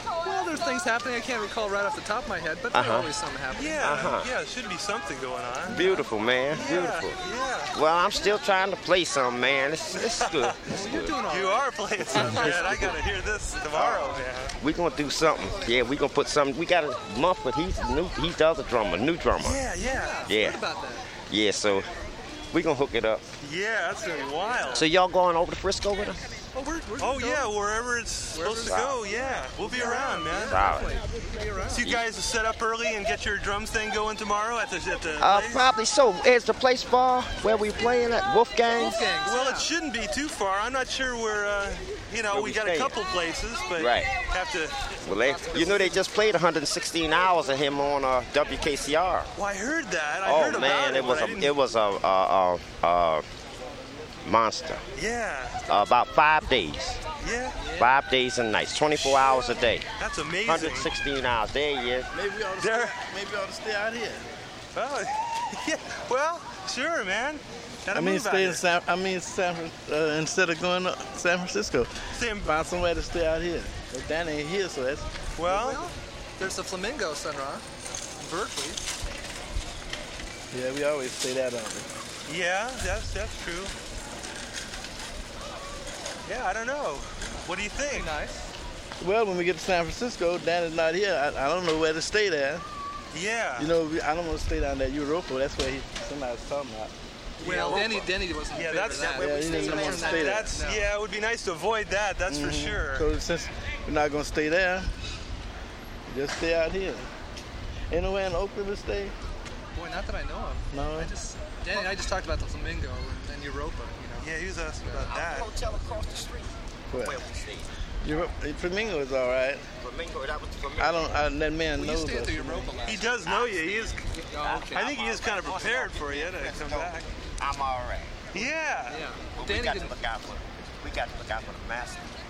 Well, there's things happening I can't recall right off the top of my head, but there's Uh-huh. always something happening. Yeah, Uh-huh. yeah, there should be something going on. Beautiful, man. Yeah, Beautiful. Yeah. Well, I'm still trying to play some, man. It's, it's good. It's good. You are playing something, man. I gotta hear this tomorrow, man. We're gonna do something. Yeah, we're gonna put something. We got a Mumford. He's new. He's the other drummer, new drummer. Yeah, yeah. What Yeah, about that? yeah. So we gonna hook it up. Yeah, that's gonna be wild. So y'all going over to Frisco with us? Well, we're, we're Oh going- yeah, wherever it's supposed to go, yeah. We'll be around, man. Wow. Be around. So you guys set up early and get your drums thing going tomorrow at the at the Uh, place? probably so. Is the place far where we playing at Wolfgang? Wolfgangs, Well, yeah. it shouldn't be too far. I'm not sure where, uh, you know, Where we we got a staying. couple places, but Right. have to. Well, they, you know they just played 116 hours of him on uh, WKCR. Well, I heard that. I heard oh about man, it. it was but I a didn't- it was a, a, a, a monster. Uh, yeah, about five days, yeah. five days and nights, 24 hours a day, That's amazing. 116 hours. There he is. Maybe we ought to There- stay, maybe we ought to stay out here. Oh, yeah. Well, sure, man. Gotta I mean, move out stay in here. San. I mean, San. Fran- Uh, instead of going to San Francisco, Same- find somewhere to stay out here. But that ain't here, so that's. Well, Well, there's the flamingo, Sunra. Berkeley. Yeah, we always say that on it. yeah, that's that's true. Yeah, I don't know. What do you think? Pretty nice. Well, when we get to San Francisco, Dan is not here. I, I don't know where to stay there. Yeah. You know, we, I don't want to stay down there at Europa. That's where he, somebody's talking about. Well, Yeah, Denny, Denny wasn't. Yeah, in favor that's of not that. where we Yeah, Mm-hmm. he stayed doesn't last want to night. stay there. that's No. yeah. It would be nice to avoid that. That's for sure. So since we're not gonna stay there, just stay out here. Anywhere in Oakland to stay? Boy, not that I know of. No. I just Danny and I just talked about the flamingo and, and Europa. You know. yeah, he was asking about that. Hotel across the street. Where? Where we stayed. Europa, Flamingo is all right. Flamingo, that was the Flamingo. I Uh, don't. I, that man Well, you knows stayed at us. the Europa last. He does know you. He is. Oh, okay. I think he is kind of prepared for you to come back. I'm all right. Yeah. yeah. But we Danny got to didn't. look out for. We got to look out for the master.